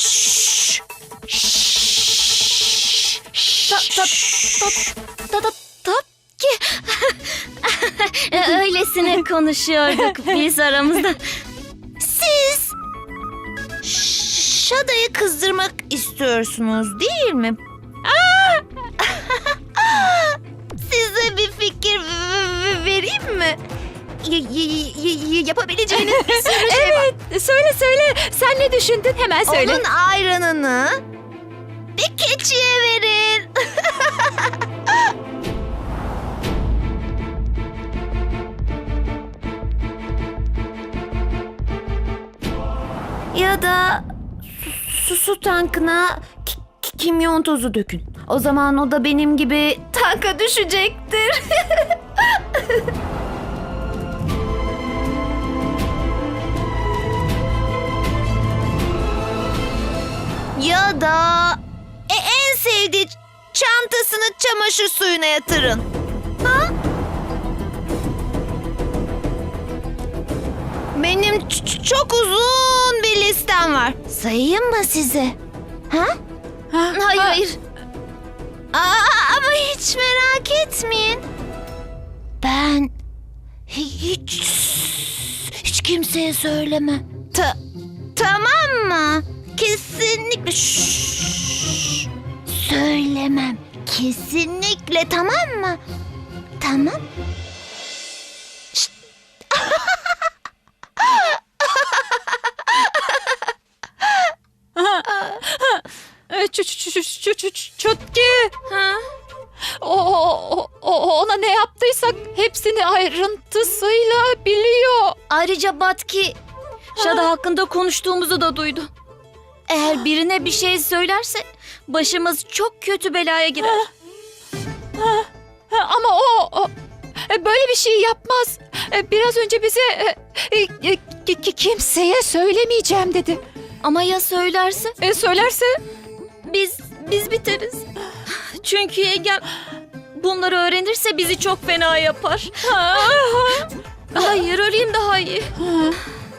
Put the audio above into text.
Öylesine konuşuyorduk biz aramızda. Şada'yı kızdırmak istiyorsunuz değil mi? Size bir fikir vereyim mi? yapabileceğiniz bir sürü şey var. Evet, söyle söyle. Sen ne düşündün? Hemen söyle. Onun ayranını bir keçiye verin. ya da su, tankına ki- ki- kimyon tozu dökün. O zaman o da benim gibi tanka düşecektir. ya da e, en sevdiği çantasını çamaşır suyuna yatırın. Benim çok uzun bir listem var. Sayayım mı size? Ha? Hayır hayır. Aa, ama hiç merak etmeyin. Ben hiç hiç kimseye söylemem. Ta tamam mı? Kesinlikle Şşş. söylemem. Kesinlikle tamam mı? Tamam. E, ç- ç- ç- ç- ç- ç- Çutki. Ha? O, o- ona ne yaptıysak hepsini ayrıntısıyla biliyor. Ayrıca Batki Şada hakkında konuştuğumuzu da duydu. Eğer birine bir şey söylerse başımız çok kötü belaya girer. Ha, Ama o, o e, böyle bir şey yapmaz. E, Biraz önce bize e, ki- ki- kimseye söylemeyeceğim dedi. Ama ya söylerse? E, söylerse Biz biz biteriz. Çünkü yengem bunları öğrenirse bizi çok fena yapar. Hayır öleyim daha iyi.